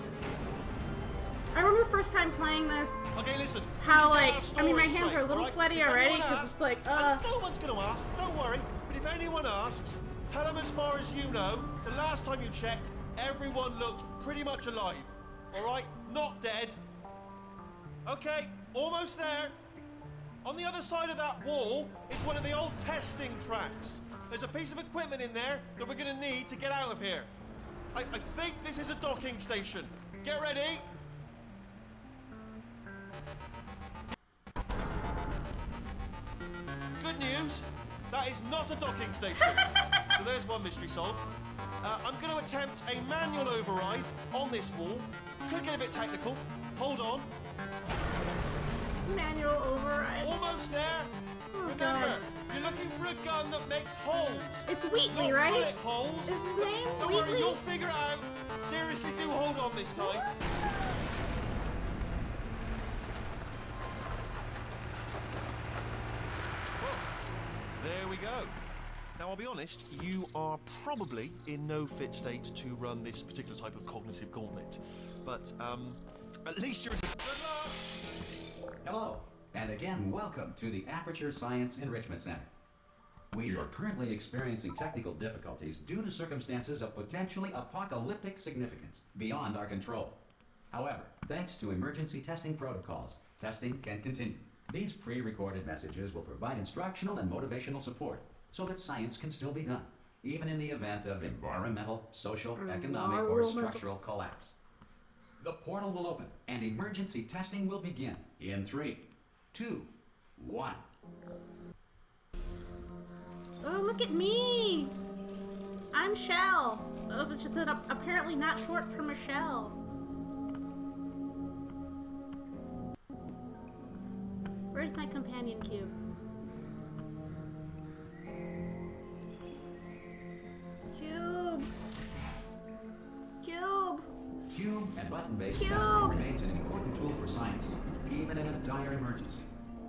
I remember the first time playing this. Okay, listen. How, we should get like- I mean, my hands are a little alright? sweaty already, anyone 'cause it's like, and uh. No one's gonna ask, don't worry. But if anyone asks, tell them as far as you know, the last time you checked, everyone looked pretty much alive. Alright? Not dead. Okay, almost there. On the other side of that wall is one of the old testing tracks. There's a piece of equipment in there that we're gonna need to get out of here. I, I think this is a docking station. Get ready. Good news, that is not a docking station. so there's one mystery solved. Uh, I'm going to attempt a manual override on this wall. Could get a bit technical. Hold on. Manual override. Almost there. Oh, Remember, God. you're looking for a gun that makes holes. It's Wheatley, right? bullet holes. Is his name Don't worry, you'll figure it out. Seriously, do hold on this time. Well, There we go. Now, I'll be honest, you are probably in no fit state to run this particular type of cognitive gauntlet. But, um, at least you're. Hello, and again, welcome to the Aperture Science Enrichment Center. We are currently experiencing technical difficulties due to circumstances of potentially apocalyptic significance beyond our control. However, thanks to emergency testing protocols, testing can continue. These pre-recorded messages will provide instructional and motivational support so that science can still be done, even in the event of environmental, social, mm, economic, or structural collapse. The portal will open and emergency testing will begin in three, two, one. Oh, look at me! I'm Chell. Oh, it was just that apparently not short for Michelle. Where's my companion cube? Cube! Cube! Cube and button-based testing remains an important tool for science, even in a dire emergency.